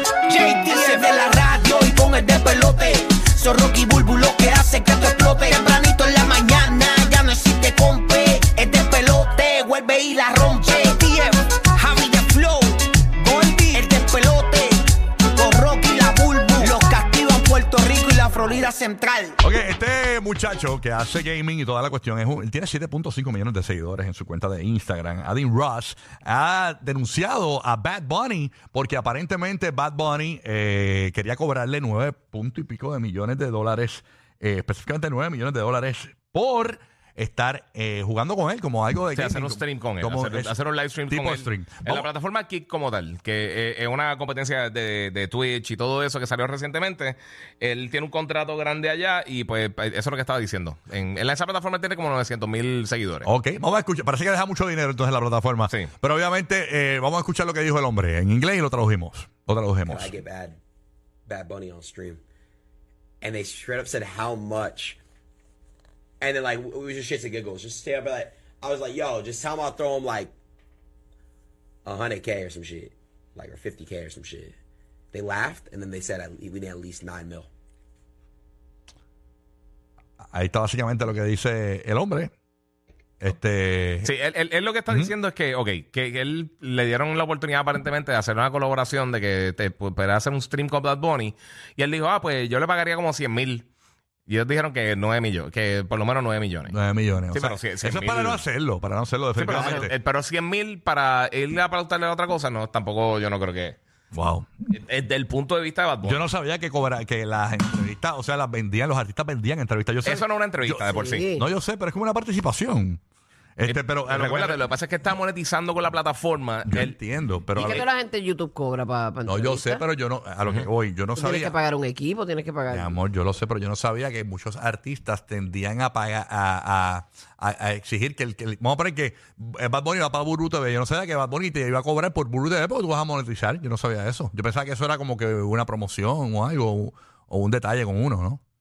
JT se ve la radio y con el de pelote. Son Rocky Bulbu lo que hace que te explote. Tempranito en la mañana, ya no existe compe. Es de pelote, vuelve y la rompe. JTF, Javi de Flow, Goldie, el de pelote. Con Rocky la Bulbu, los castigan Puerto Rico y la Florida Central. Ok, este muchacho que hace gaming y toda la cuestión, es un- él tiene 7.5 millones de seguidores en su cuenta de Instagram. Adin Ross ha denunciado a Bad Bunny porque aparentemente Bad Bunny eh, quería cobrarle 9 punto y pico de millones de dólares, eh, específicamente 9 millones de dólares por estar eh, jugando con él como algo de O sea, hacer gaming, un stream con él, como- hacer, es- hacer un live stream tipo con él. stream. En la Vamos- plataforma Kick como tal, que eh, es una competencia de, de Twitch y todo eso que salió recientemente, él tiene un contrato grande allá y pues eso es lo que estaba diciendo. En, en esa plataforma él tiene como 900 mil seguidores. Ok, vamos a escuchar. Parece que deja mucho dinero entonces en la plataforma. Sí. Pero obviamente eh, vamos a escuchar lo que dijo el hombre en inglés y lo tradujimos. Lo I tradujimos. get bad, Bad Bunny on stream, and they straight up said how much, and then like it was just shits and giggles. Just stay up like I was like, yo, just tell him I'll throw him like hundred k or some shit, like or fifty k or some shit. They laughed and then they said "At- we need at least nine mil. Ahí está básicamente lo que dice el hombre. Este. Sí, él, él- él lo que está diciendo es que, ok, que que él le dieron la oportunidad aparentemente de hacer una colaboración, de que te pu- pudiera hacer un stream con Bad Bunny. Y él dijo, ah, pues yo le pagaría como 100 mil. Y ellos dijeron que 9 millones, que por lo menos 9 millones. 9 millones. Sí, O sea, pero cien- cien eso es mil. para no hacerlo, para no hacerlo Sí, pero, definitivamente. eh, pero 100 mil para irle a pautarle a otra cosa, no, tampoco yo no creo que. eh, Wow. Desde el punto de vista de Bad Bunny. Yo no sabía que cobra, que las entrevistas, o sea, las vendían, los artistas vendían entrevistas. Yo sé- Eso no es una entrevista yo- de por sí. No, yo sé, pero es como una participación. Este, Eh, pero a lo que me- recuérdate, lo que pasa es que está monetizando con la plataforma. yo El- entiendo, pero ¿Y a qué lo- toda la gente de YouTube cobra para no, yo sé, pero yo no, a lo que voy, yo no Tienes sabía. que pagar un equipo, tienes que pagar... Mi amor, yo lo sé, pero yo no sabía que muchos artistas tendían a pagar, a, a- a- a exigir que el, que el- Vamos a poner que eh, Bad Bunny va para Buru TV. Yo no sabía que Bad Bunny te iba a cobrar por Buru TV porque tú vas a monetizar. Yo no sabía eso. Yo pensaba que eso era como que una promoción o algo, o, o un detalle con uno, ¿no?